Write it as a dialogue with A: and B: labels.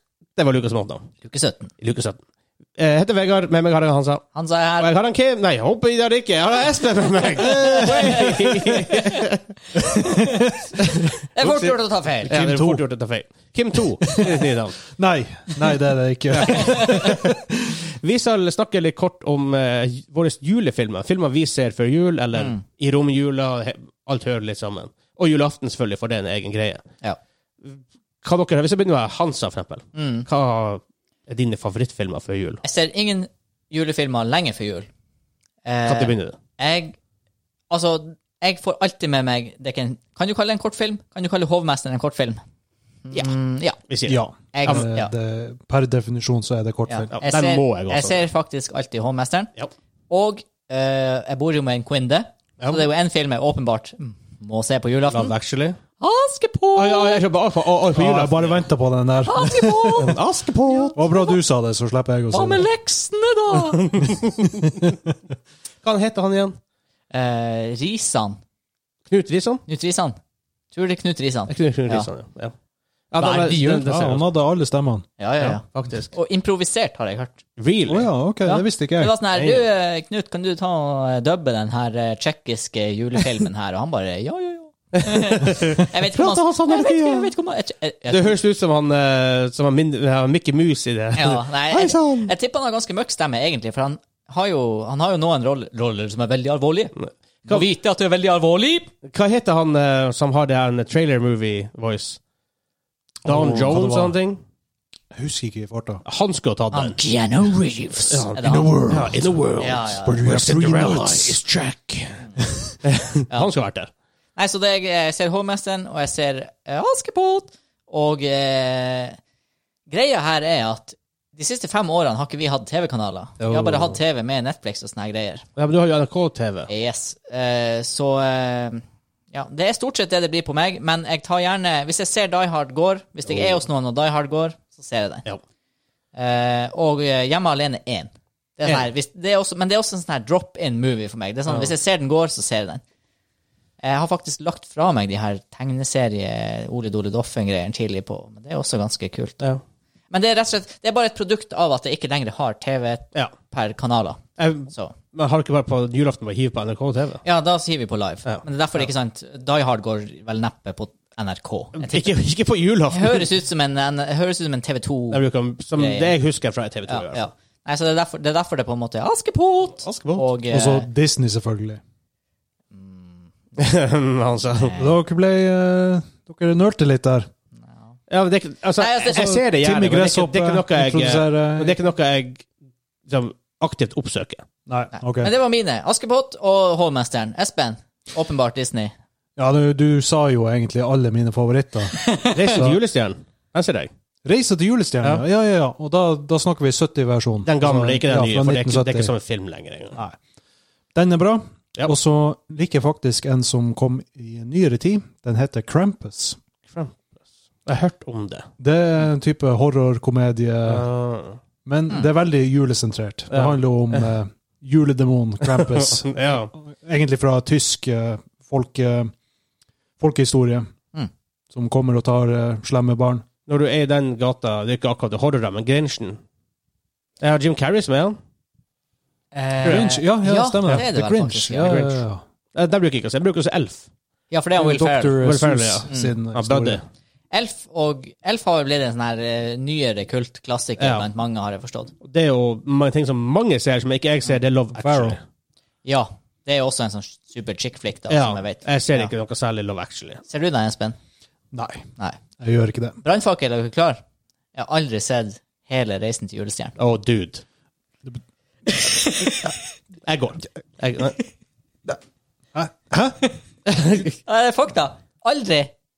A: Det var Lukas som åpna.
B: Luke 17.
A: Luke 17. Jeg heter Vegard, med meg har jeg Hansa.
B: Han sa
A: Og
B: her
A: jeg har han Kim. Nei, jeg håper jeg har ikke. Jeg har Espen med meg. Hey!
B: Det er fort gjort å ta feil.
A: Ja, det er fort
C: 2.
A: gjort å ta feil. Kim 2. Litt nye navn.
C: Nei, nei, det er det ikke.
A: Vi skal snakke litt kort om eh, j- våre julefilmer. Filmer vi ser før jul, eller i romjula. he- Alt hører litt sammen. Og julaften, selvfølgelig, for det er en egen greie.
B: Ja.
A: Hva dere, Hvis jeg begynner med Hansa, for eksempel. Hva er dine favorittfilmer før jul?
B: Jeg ser ingen julefilmer lenge før jul.
A: Når
B: Eh,
A: begynner du?
B: jeg Altså, jeg får alltid med meg det kan, kan du kalle det en kortfilm? Kan du kalle Hovmesteren en kortfilm? Ja. Mm, ja.
A: Vi sier det.
C: Ja.
B: Jeg,
C: Eh,
B: ja.
C: Det, per definisjon så er det
B: ja.
C: kortfilm.
B: Jeg,
A: den
B: ser,
A: må jeg også.
B: jeg ser faktisk alltid Hovmesteren.
A: Ja.
B: Og eh, jeg bor jo med en kvinne, så det er jo en film jeg åpenbart må se på julaften.
A: Love Actually.
B: Askepott!
A: jeg kjøper Alfa
C: Ja, Ah! jeg bare venter på den der.
B: Askepott!
A: Askepott!
C: Det var bra du sa det, så slipper jeg å
B: Hva
C: si
B: med
C: det.
B: leksene, da?
A: Hva heter han igjen?
B: Eh, Risan.
A: Knut Risan?
B: Knut Risan. Tror det er Knut Risan.
A: Jeg kunne Knut
B: Ja.
A: Risan, ja. ja. ja
B: Nei, de gjør
C: Ja, han hadde alle stemmene.
B: Ja, ja, ja.
A: Faktisk.
B: Og improvisert, har jeg hørt.
A: Really?
C: Å ja, ok,
B: Ja.
C: det visste ikke
B: Det
C: jeg.
B: var sånn her Du, eh, Knut, kan du ta og eh, dubbe den her eh, tsjekkiske julefilmen her? Og han bare Ja, ja, ja. jeg vet ikke om
A: Prata
B: han
A: han sånn hele
B: Jeg vet ikke-
A: tiden?
B: jeg vet ikke om han jeg- jeg- jeg-
A: Det høres ut som han eh, som han min, ja, Mickey Mouse i det.
B: Ja, nei,
A: Hei sånn.
B: jeg,
A: sann!
B: jeg tipper han har ganske mørk stemme, egentlig, for han har jo, han har jo noen roll- roller som er veldig alvorlige. Må vite at du er veldig alvorlig.
A: Hva heter han eh, som har det her trailer movie voice? Don
C: Åh, hva det
A: Jones
C: var.
A: og ting?
C: Jeg husker ikke i farta.
A: Han skulle ha tatt
B: Han
A: den.
B: Keanu Reeves.
A: Ja,
B: Er det han?
C: world.
A: Ja, in the world.
B: Ja, ja.
C: Where you have three nuts.
A: Jack. Han skulle vært der.
B: Nei, så det, jeg ser Hovmesteren, og jeg ser eh, Askepott, og eh, greia her er at de siste fem årene har ikke vi hatt TV-kanaler. Vi har bare hatt TV med Netflix og sånne her greier.
A: Ja, men du har jo NRK-TV.
B: Yes. Eh, så eh, ja, det er stort sett det det blir på meg, men jeg tar gjerne Hvis jeg ser Die Hard går, hvis jeg er hos noen og Die Hard går, så ser jeg den.
A: Ja.
B: Eh, og eh, Hjemme alene 1. Det er sånn
A: En.
B: her, hvis, det er også, men det er også en sånn her drop-in-movie for meg. Det er sånn, Hvis jeg ser den går, så ser jeg den. Jeg har faktisk lagt fra meg de her tegneserie-Ole Dole Doffen-greiene tidlig på, men det er også ganske kult.
A: Ja.
B: Men det er rett og slett, det er bare et produkt av at jeg ikke lenger har TV
A: ja.
B: per kanaler.
A: Jeg,
B: Så.
A: men har du ikke vært på julaften og hiv på NRK-TV?
B: Ja, da sier vi på live.
A: Ja.
B: Men det er derfor det ikke sant, Die Hard går vel neppe på NRK. Jeg
A: Ikke, ikke på
B: tipper-
A: julaften.
B: høres ut som en, en, høres ut som en TV 2.
A: Jeg bruker, som
B: Ja, ja.
A: det altså. jeg husker fra TV 2.
B: Ja, ja. Nei, så det er, derfor, det er derfor det på en måte er Askepott.
A: Askepott.
B: Og, eh,
C: Og så Disney, selvfølgelig.
A: Han sa
C: Dere ble eh, Dere nølte litt der.
A: ja, men det, er ikke- altså,
B: Nei, altså,
A: Jeg ser det gjerne,
C: Timmy
A: men det er ikke,
C: Gresshoppe
A: det er ikke noe jeg, eh,
C: introduserer
A: men det er ikke noe jeg liksom, aktivt oppsøker.
C: Nei, ok.
B: Men det var mine. Askepott og Hovmesteren. Espen. Åpenbart Disney.
C: Ja, du, du sa jo egentlig alle mine favoritter.
A: Reisen til julestjernen. Den ser jeg.
C: 'Reise til julestjerna', ja, ja, ja. Og da, da snakker vi 70-versjonen.
A: Den gamle, ikke den nye.
C: Ja,
A: For
C: fra
A: det er ikke, det er ikke
C: 1970.
A: som en film lenger. engang.
C: Nei. Den er bra.
A: Ja.
C: Og så liker jeg faktisk en som kom i nyere tid. Den heter Krampus.
A: Jeg har hørt om det.
C: Det er en type horrorkomedie, men det er veldig julesentrert. Det
A: Ja.
C: handler om eh, juledemonen Krampus.
A: ja.
C: Egentlig fra tysk eh, folke, folkehistorie,
B: Mm.
C: som kommer og tar eh, slemme barn.
A: Når du er i den gata, det er ikke akkurat horror, men Grinchen. Jeg har Jim Carrey som er han.
C: Eh, Grinch, ja, ja, stemmer.
B: Det er det
C: The
B: vel
C: Grinch.
B: faktisk.
C: Ja,
B: Ja.
C: ja, ja.
A: Eh, Den bruker jeg ikke å se. Jeg bruker å se Elf.
B: ja, for det er Will Ferrell.
C: Dr.
A: Will Ferrell, ja.
C: Seuss
A: Mm.
C: sin
A: Ja, Buddy.
C: historie.
B: Elf, og, Elf har jo blitt en sånn her eh, nyere kultklassiker
A: Ja.
B: blant mange, har jeg forstått.
A: Det er jo mange ting som mange ser, som ikke jeg ser. Det er Love Actually.
C: Ferrell.
B: Ja. Det er jo også en sånn super chick flick, da,
A: Ja,
B: som jeg vet.
A: jeg ser
B: Ja.
A: ikke noe særlig Love Actually.
B: Ser du den, Espen?
C: Nei,
B: Nei.
C: jeg gjør ikke det.
B: Brannfakkel, er du klar? Jeg har aldri sett hele Reisen til julestjernen.
A: Å, dude. Jeg går. Jeg, nei.
B: Nei, det er fakta! Aldri!